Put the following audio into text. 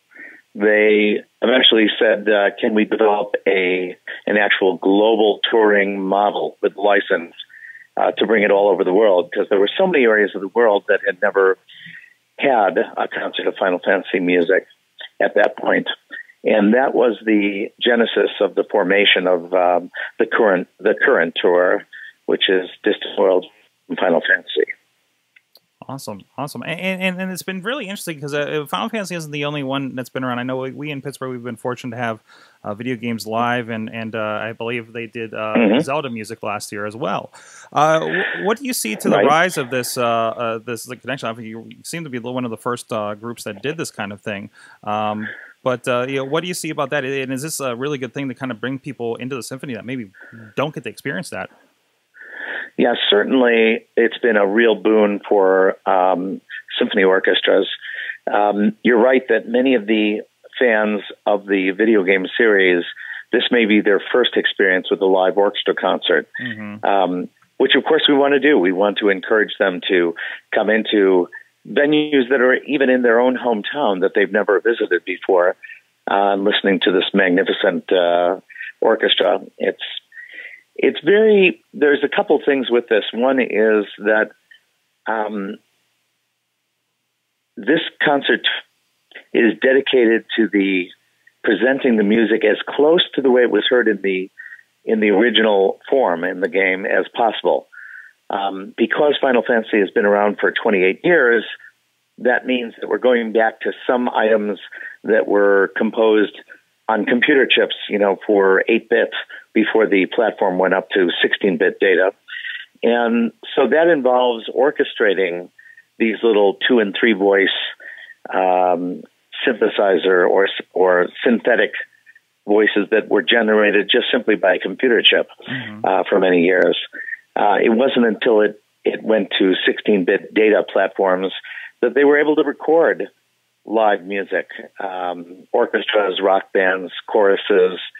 they eventually said, uh, "Can we develop a an actual global touring model with license uh, to bring it all over the world?" Because there were so many areas of the world that had never had a concert of Final Fantasy music at that point, and that was the genesis of the formation of um, the current the current tour, which is Distant World Final Fantasy. Awesome, awesome, and and, and it's been really interesting because uh, Final Fantasy isn't the only one that's been around. I know we, we in Pittsburgh we've been fortunate to have uh, video games live, and and uh, I believe they did uh, mm-hmm. Zelda music last year as well. Uh, w- what do you see to the right. rise of this uh, this connection? I mean, you seem to be one of the first groups that did this kind of thing. Um, but you know, what do you see about that? And is this a really good thing to kind of bring people into the symphony that maybe don't get to experience that? Yeah, certainly it's been a real boon for um, symphony orchestras. Um, you're right that many of the fans of the video game series, this may be their first experience with a live orchestra concert, mm-hmm. um, which of course we want to do. We want to encourage them to come into venues that are even in their own hometown that they've never visited before, uh, listening to this magnificent uh, orchestra. It's it's very there's a couple things with this. One is that um, this concert is dedicated to the presenting the music as close to the way it was heard in the in the original form in the game as possible. Um, because Final Fantasy has been around for 28 years, that means that we're going back to some items that were composed on computer chips, you know, for 8 bits before the platform went up to 16 bit data. And so that involves orchestrating these little two and three voice um, synthesizer or, or synthetic voices that were generated just simply by a computer chip mm-hmm. uh, for many years. Uh, it wasn't until it, it went to 16 bit data platforms that they were able to record live music, um, orchestras, rock bands, choruses,